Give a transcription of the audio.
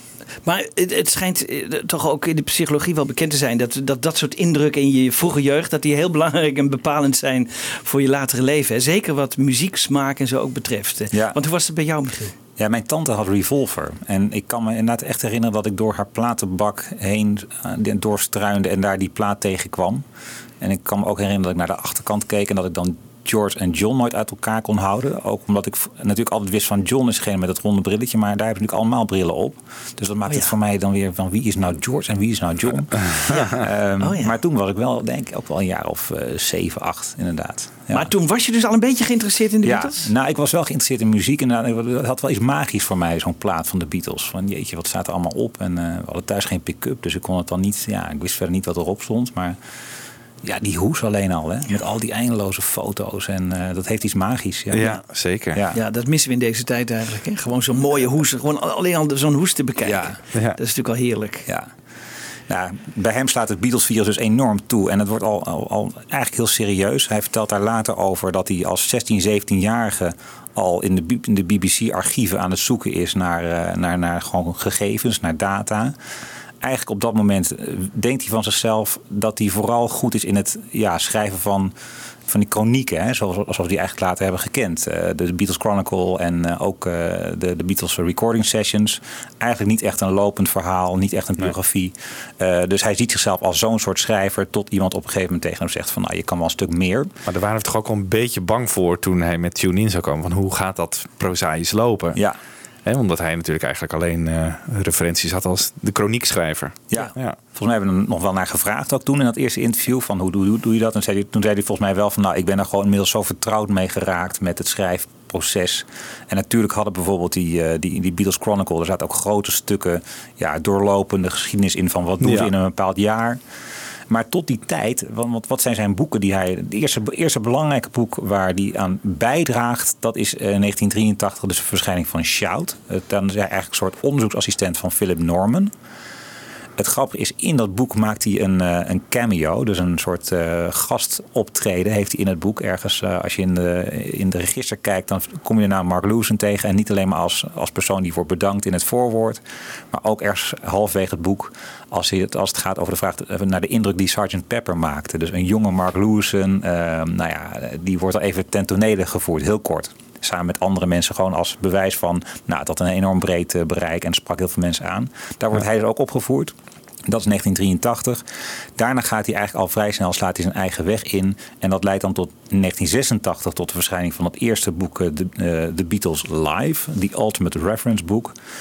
Maar het, het schijnt eh, toch ook in de psychologie wel bekend te zijn dat, dat dat soort indrukken in je vroege jeugd, dat die heel belangrijk en bepalend zijn voor je latere leven. hè. Zeker wat muzieksmaak en zo ook betreft. Ja. Want hoe was het bij jou, Michiel? Ja, mijn tante had Revolver. En ik kan me inderdaad echt herinneren dat ik door haar platenbak heen uh, doorstruinde en daar die plaat tegenkwam. En ik kan me ook herinneren dat ik naar de achterkant keek en dat ik dan George en John nooit uit elkaar kon houden. Ook omdat ik natuurlijk altijd wist van John is degene met het ronde brilletje, maar daar heb ik natuurlijk allemaal brillen op. Dus dat maakt Oh ja. het voor mij dan weer van wie is nou George en wie is nou John. Ehm, Oh ja. Maar toen was ik wel, denk ik, ook wel een jaar of eh, zeven, acht inderdaad. Ja. Maar toen was je dus al een beetje geïnteresseerd in de Ja, Beatles? nou, ik was wel geïnteresseerd in muziek. En het had wel iets magisch voor mij, zo'n plaat van de Beatles. Van jeetje, wat staat er allemaal op? En eh, we hadden thuis geen pick-up, dus ik kon het dan niet... Ja, ik wist verder niet wat erop stond, maar... Ja, die hoes alleen al, hè? Met al die eindeloze foto's. En eh, dat heeft iets magisch. Ja, Ja, zeker. Ja. Ja, dat missen we in deze tijd eigenlijk. Hè? Gewoon zo'n mooie hoes. Gewoon alleen al zo'n hoes te bekijken. Ja. Ja. Dat is natuurlijk al heerlijk. Ja. Nou, bij hem slaat het Beatles-virus dus enorm toe. En het wordt al, al, al eigenlijk heel serieus. Hij vertelt daar later over dat hij als 16, 17-jarige al in de, de BBC-archieven aan het zoeken is naar, eh, naar, naar gewoon gegevens, naar data. Eigenlijk op dat moment eh, denkt hij van zichzelf dat hij vooral goed is in het ja, schrijven van, van die chronieken, hè, zoals, zoals we die eigenlijk later hebben gekend. Eh, de Beatles Chronicle en eh, ook de, de Beatles recording sessions. Eigenlijk niet echt een lopend verhaal, niet echt een biografie. Dus hij ziet zichzelf als zo'n soort schrijver tot iemand op een gegeven moment tegen hem zegt van nou, je kan wel een stuk meer. Maar daar waren we toch ook al een beetje bang voor toen hij met TuneIn zou komen. Van hoe gaat dat prozaïs lopen? Ja, Omdat hij natuurlijk eigenlijk alleen eh, referenties had als de chroniekschrijver. ja. Ja. Volgens mij hebben we er nog wel naar gevraagd ook toen in dat eerste interview. Van hoe doe, doe je dat? En zei hij, toen zei hij volgens mij wel van nou, ik ben er gewoon inmiddels zo vertrouwd mee geraakt met het schrijfproces. En natuurlijk hadden bijvoorbeeld die, eh, die, die Beatles Chronicle, er zaten ook grote stukken ja, doorlopende geschiedenis in van wat doen ze Ja. in een bepaald jaar. Maar tot die tijd, want wat, zijn zijn boeken die hij. Het eerste, eerste belangrijke boek waar hij aan bijdraagt, dat is eh, 1983, dus de verschijning van Shout. Eh, Dan is hij eigenlijk een soort onderzoeksassistent van Philip Norman. Het grappige is, in dat boek maakt hij een, eh, een cameo. Dus een soort eh, gastoptreden heeft hij in het boek. Ergens, eh, als je in de, in de register kijkt, dan kom je de Mark Lewison tegen. En niet alleen maar als, als persoon die wordt bedankt in het voorwoord. Maar ook ergens halfwege het boek. Als, het, als het gaat over de vraag naar de indruk die Sgt. Pepper maakte. Dus een jonge Mark eh, nou ja, die wordt al even ten gevoerd. Heel kort samen met andere mensen gewoon als bewijs van nou, dat een enorm breed eh, bereik en sprak heel veel mensen aan. Daar wordt hij dus ook opgevoerd. Dat is 1983. Daarna gaat hij eigenlijk al vrij snel slaat hij zijn eigen weg in. En dat leidt dan tot 1986 tot de verschijning van het eerste boek, eh, The, eh, The Beatles Live, The Ultimate Reference Book.